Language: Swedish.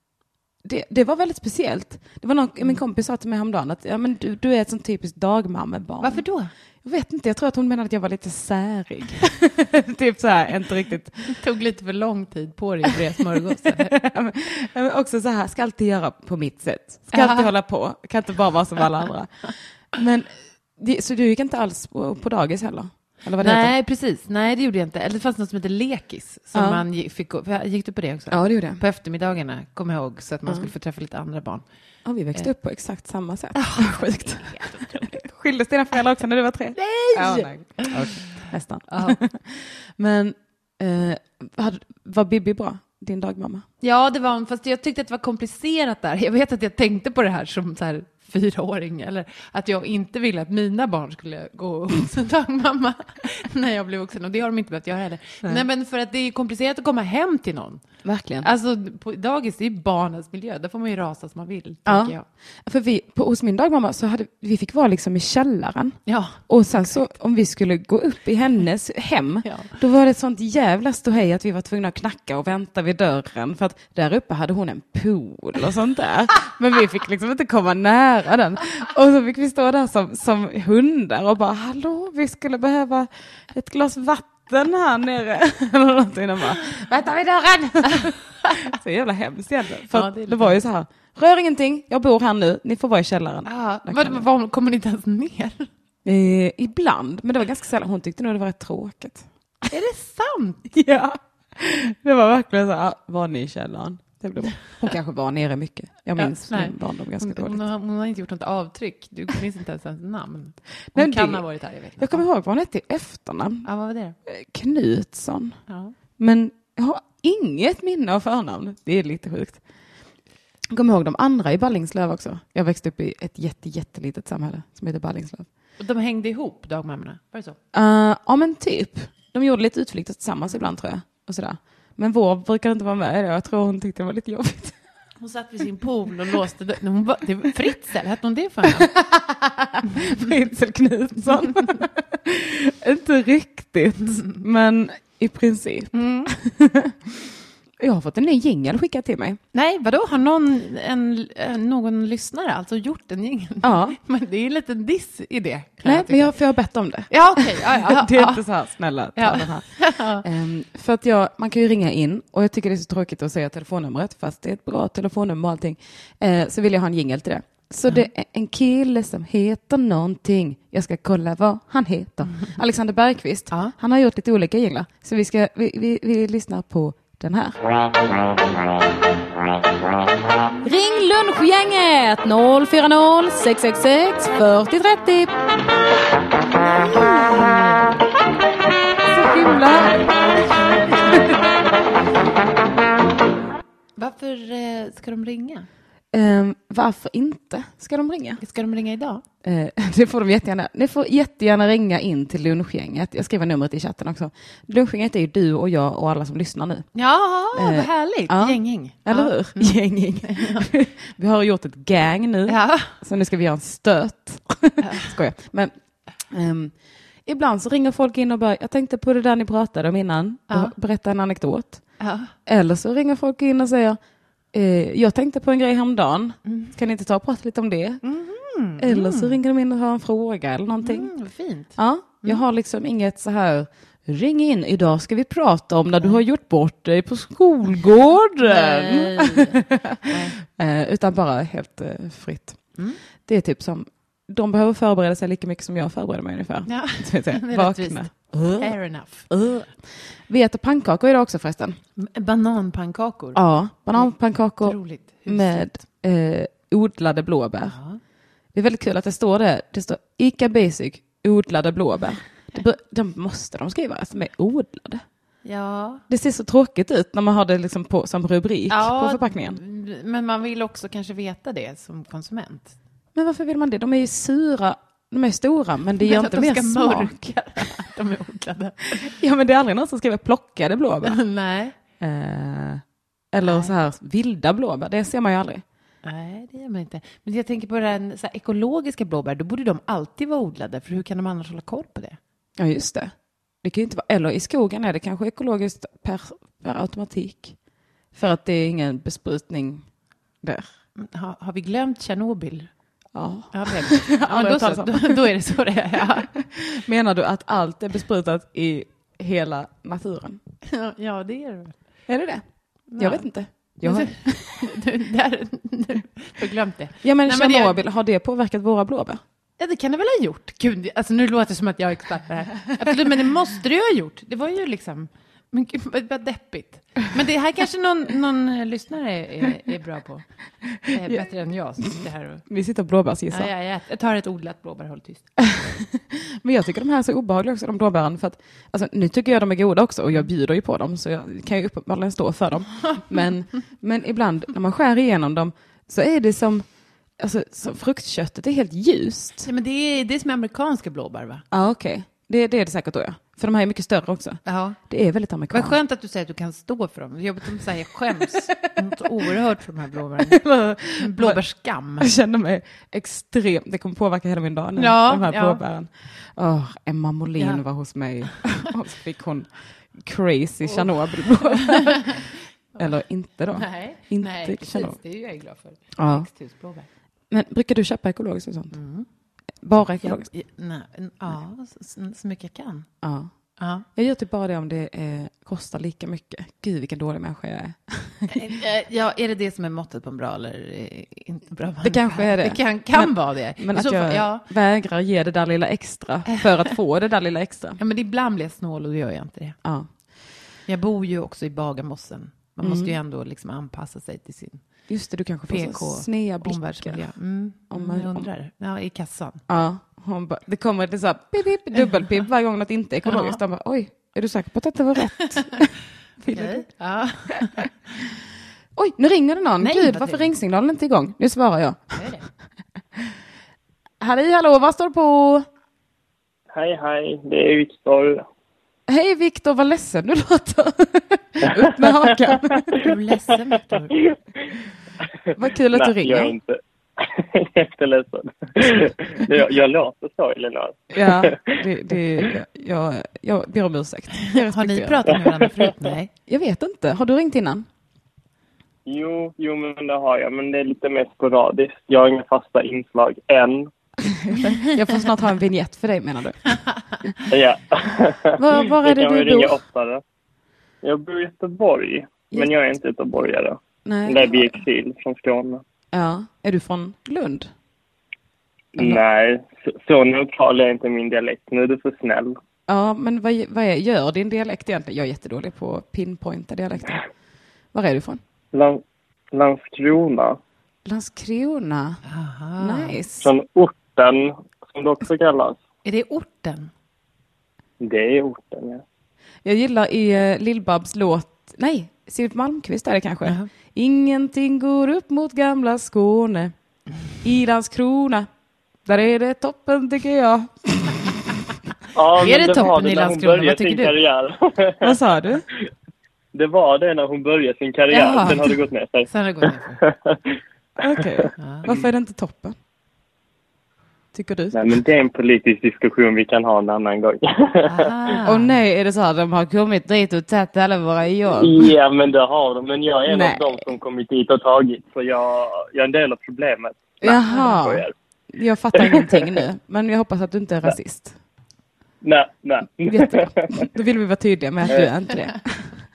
det, det var väldigt speciellt. Det var någon, Min kompis sa till mig häromdagen att ja, men du, du är ett sånt typiskt dagmammebarn. Varför då? Jag vet inte, jag tror att hon menade att jag var lite särig. typ så här, inte riktigt. Det tog lite för lång tid på dig att bli smörgåsen. Men också så här, ska alltid göra på mitt sätt. Ska Ja. alltid hålla på, kan inte bara vara som alla andra. Men, det, så du gick inte alls på, på dagis heller? Eller vad det heter? Nej, precis. Nej, det gjorde jag inte. Eller det fanns något som hette lekis. Som Ja. man gi- fick, gå- för jag- gick du på det också? Ja, det gjorde jag. På eftermiddagarna, kom jag ihåg, så att man skulle få träffa lite andra barn. Ja, vi växte upp på exakt samma sätt. Sjukt. Skildes dina föräldrar också när du var tre? Nej! Ja, nej. Okej, Nästan. Ja. Men eh, hade, var Bibi bra, din dagmamma? Ja, det var hon, fast jag tyckte att det var komplicerat där. Jag vet att jag tänkte på det här som så här, fyraåring, eller att jag inte ville att mina barn skulle gå hos en dagmamma när jag blev vuxen, och det har de inte behövt göra heller. Nej. men för att det är komplicerat att komma hem till någon. Verkligen. Alltså, på dagis, det är ju barnens miljö, där får man ju rasa som man vill, Ja. tänker jag. För vi, på, hos min dagmamma så hade vi fick vara liksom i källaren. Ja. Och sen så om vi skulle gå upp i hennes hem, Ja. då var det ett sånt jävla ståhej att vi var tvungna att knacka och vänta vid dörren. För att där uppe hade hon en pool och sånt där. Men vi fick liksom inte komma nära den. Och så fick vi stå där som, som hundar och bara, hallå, vi skulle behöva ett glas vatten här nere. Eller någonting. Och bara, vänta vid dörren! så jävla hemskt egentligen. För Ja, att det är det, lite var ju så här, rör ingenting, jag bor här nu, ni får vara i källaren. Ja, Där vad, kan man- vad, kommer ni inte ens ner? Eh, ibland, men det var ganska sällan. Hon tyckte nog det var rätt tråkigt. Är det sant? Ja, det var verkligen så här, var ni i källaren? Det blev bra. Hon kanske var nere mycket. Jag Ja, minns nej. min barndom ganska Hon, hon, dåligt. har, hon har inte gjort något avtryck. Du minns inte ens hans namn. Hon Men kan det- ha varit här, jag vet inte. Jag kommer ihåg vad hon hette i efternamn. Ja, vad var det? Eh, Knutsson. Ja. Men jag har inget minne av förnamn. Det är lite sjukt. Jag kommer ihåg de andra i Ballingslöv också. Jag växte upp i ett jätte, jättelitet samhälle som heter Ballingslöv. Och de hängde ihop, dagmammorna? Var det så? Eh, ja men typ. De gjorde lite utflykter tillsammans ibland tror jag. Och sådär. Men vår brukade inte vara med i det. Jag tror hon tyckte det var lite jobbigt. Hon satt vid sin pool och låste dörren. Hon var, det var Fritzl, hette hon det för namn? Fritzl Knutsson. Mm. inte riktigt, men i princip. jag har fått en ny jingel skickad till mig. Nej, vadå? Har någon, en, en, någon lyssnare alltså gjort en jingel? Ja. Men det är ju en liten diss i det. kan Nej, jag tycka. men jag, för jag har bett om det. Ja, okej. Ja, ja, det är ja, inte så här, snälla ta Ja. den här. Ehm, för att jag, man kan ju ringa in och jag tycker det är så tråkigt att säga telefonnumret fast det är ett bra telefonnummer och allting. Eh, så vill jag ha en jingel till det. Så det är en kille som heter någonting. Jag ska kolla vad han heter. Alexander Bergqvist. Ja. Han har gjort lite olika jinglar. Så vi, ska, vi, vi, vi lyssnar på den här. Ring lunchgänget 040 666 4030. Så himla Varför eh, ska de ringa? Ehm, varför inte? Ska de ringa? Ska de ringa idag? Eh, det får de jättegärna. Ni får jättegärna ringa in till lunchgänget. Jag skriver numret i chatten också. Lunchgänget är ju du och jag och alla som lyssnar nu. Ja, vad Eh, härligt. ja. Gänging. Eller ja. mm. hur? Gänging. vi har gjort ett gang nu. Ja. Så nu ska vi göra en stöt. Skojar. Men ehm, ibland så ringer folk in och bara, jag tänkte på det där ni pratade om innan. Ja. Och berätta en anekdot. Ja. Eller så ringer folk in och säger, eh, jag tänkte på en grej häromdagen. Mm. Kan ni inte ta och prata lite om det? Mhm. Eller så ringer de in och har en fråga eller någonting. Mm, vad fint. Ja, Mm. jag har liksom inget så här, ring in, idag ska vi prata om när du har gjort bort dig på skolgården. Eh, utan bara helt eh, fritt. Mm. Det är typ som, de behöver förbereda sig lika mycket som jag förbereder mig ungefär. Ja. Så att säga, Det är Vakna. Eh, rättvist. Fair enough. Uh. Vete och pannkakor idag också förresten. M- Bananpannkakor. Ja, bananpannkakor Mm. Otroligt. Hur- med eh, odlade blåbär. Ja. Det är väldigt kul att det står det. Det står Ica Basic, odlade blåbär. Det bör, de måste de skriva, alltså med odlade. Ja. Det ser så tråkigt ut när man har det liksom på, som rubrik Ja, på förpackningen. Men man vill också kanske veta det som konsument. Men varför vill man det? De är ju sura, de är stora, men det gör Men inte att de mer ska smak. mörka. De är odlade. Ja, men det är aldrig någon som skriver plockade blåbär. Nej. eh, eller så här vilda blåbär, det ser man ju aldrig. Nej, det gör man inte. Men jag tänker på den så här, ekologiska blåbär, då borde de alltid vara odlade, för hur kan de annars hålla koll på det? Ja, just det. Det kan ju inte vara, eller i skogen är det kanske ekologiskt per, per automatik. För att det är ingen besprutning där. Mm, Ha, har vi glömt Tjernobyl? Ja. Ja, det har vi. ja, men då, så, då, då är det så det är. Menar du att allt är besprutat i hela naturen? Ja, ja det är det. Är det det? Ja. Jag vet inte. Jag har... Du, där, nu, du har glömt det. Ja men Nej, men det- Tjernobyl, har det påverkat våra blåbär? Ja, det kan det väl ha gjort. Gud, alltså nu låter det som att jag är expert på det här. Absolut, men det måste det ju ha gjort. Det var ju liksom... Men gud, vad, vad deppigt. Men det här kanske någon, någon eh, lyssnare är, är bra på. Eh, bättre än jag. så Det här och, Vi sitter och blåbärsgissar. ja, ja, ja, jag tar ett odlat blåbär, håll tyst. Men jag tycker de här är så obehagliga också, de blåbären. För att, alltså, nu tycker jag de är goda också och jag bjuder ju på dem så jag kan ju uppenbarligen stå för dem. Men, men ibland när man skär igenom dem så är det som, alltså, som fruktköttet är helt Nej, ljust. Alltså, men det är, det är som amerikanska blåbär, va? Ja okej, det, det är det säkert då ja. För de här är mycket större också. Ja. Det är väldigt Vad amerikanskt. skönt att du säger att du kan stå för dem. Jag, jag skäms något oerhört för de här blåbären. Blåbärsskam. Jag känner mig extremt, det kommer påverka hela min dag nu, Ja, de här ja. blåbären. Åh, Emma Molin Ja. var hos mig och så fick hon crazy Tjernobyl-blåbär. Eller inte då. Nej, Inte nej precis. Tjernobyl. Det är ju jag glad för. Ja. Mm. Växthusblåbär. Men brukar du köpa ekologiskt och sånt? Bara Ja, ekologiskt? i- nej, n- ja så, så mycket jag kan. Ja. Ja. Jag gör typ bara det om det eh, kostar lika mycket. Gud vilken dålig människa jag är. Eh, ja, är det det som är måttet på en bra eller eh, inte bra människa? Det kanske är det. Det kan, kan Men- vara det. Men I att så fall- jag ja. vägrar ge det där lilla extra för att få det där lilla extra. ja, men ibland blir jag snål och då gör jag inte det. Ja, Jag bor ju också i Bagarmossen. Man måste Mm. ju ändå liksom anpassa sig till sin just det, du kanske får PK så sneda blickar. omvärldsmiljö. Mm, Om om man- man undrar. Ja, i kassan. Ja, hon bara, det kommer lite så här pip, pip, dubbelpip varje gång något inte är ekologiskt. De bara, oj, är du säker på att detta var rätt? Vill du- Okej. Ja. Oj, nu ringer det någon. Nej, Gud, vad varför trevligt. ringsignalen inte igång? Nu svarar jag. det är det. Hallå, hallå, vad står det på? Hej, hej. Det är Viktor. Hej Viktor, vad ledsen du låter. Upp med hakan. Är du ledsen, Viktor? Vad kul att du Nej, jag är ringer. inte jätteledsen. jag, jag låter så, Elina. Ja, det, det, jag, jag ber om ursäkt. Jag Har ni respekterar. pratat med varandra förut? Nej. Jag vet inte, har du ringt innan? Jo, jo, men det har jag. Men det är lite mer sporadiskt. Jag har inga fasta inslag än. Jag får snart ha en vignett för dig menar du? Ja. Var, var är Jag det kan väl du ringa bor? oftare. Jag bor i Göteborg, men jag är inte göteborgare. Nej. Nej, vi är exil från Skåne. Ja. Är du från Lund? Nej, så, så neutral är inte min dialekt. Nu är du för snäll. Ja, men vad, vad är, gör din dialekt egentligen? Jag är jättedålig på att pinpointa dialekter. Var är du från? Lan- Landskrona, Landskrona. Ah. Aha. Nice. från orten, som det också kallas. Är det orten? Det är orten, ja. Jag gillar i eh, Lill-Babs låt, nej, Siewert Malmkvist är det kanske. Jaha. Ingenting går upp mot gamla Skåne. I Landskrona, där är det toppen tycker jag. ja Är men det var toppen det i när hon Landskrona? började Vad tycker sin du? Karriär. Vad sa du? det var det när hon började sin karriär. Jaha. Sen har det gått ner sig. Sen har det gått nerför. Okej, varför är det inte toppen? Tycker du? Nej, men det är en politisk diskussion vi kan ha en annan gång. Åh Aha. nej, är det så här de har kommit dit och tagit alla våra jobb? ja, men det har de. Men jag är en Nej. av dem som kommit hit och tagit. Så jag, jag är en del av problemet. Jaha. Jag skojar. Jag fattar ingenting nu, men jag hoppas att du inte är rasist. Nej, nej. Jättebra. Då vill vi vara tydliga med att du är inte det.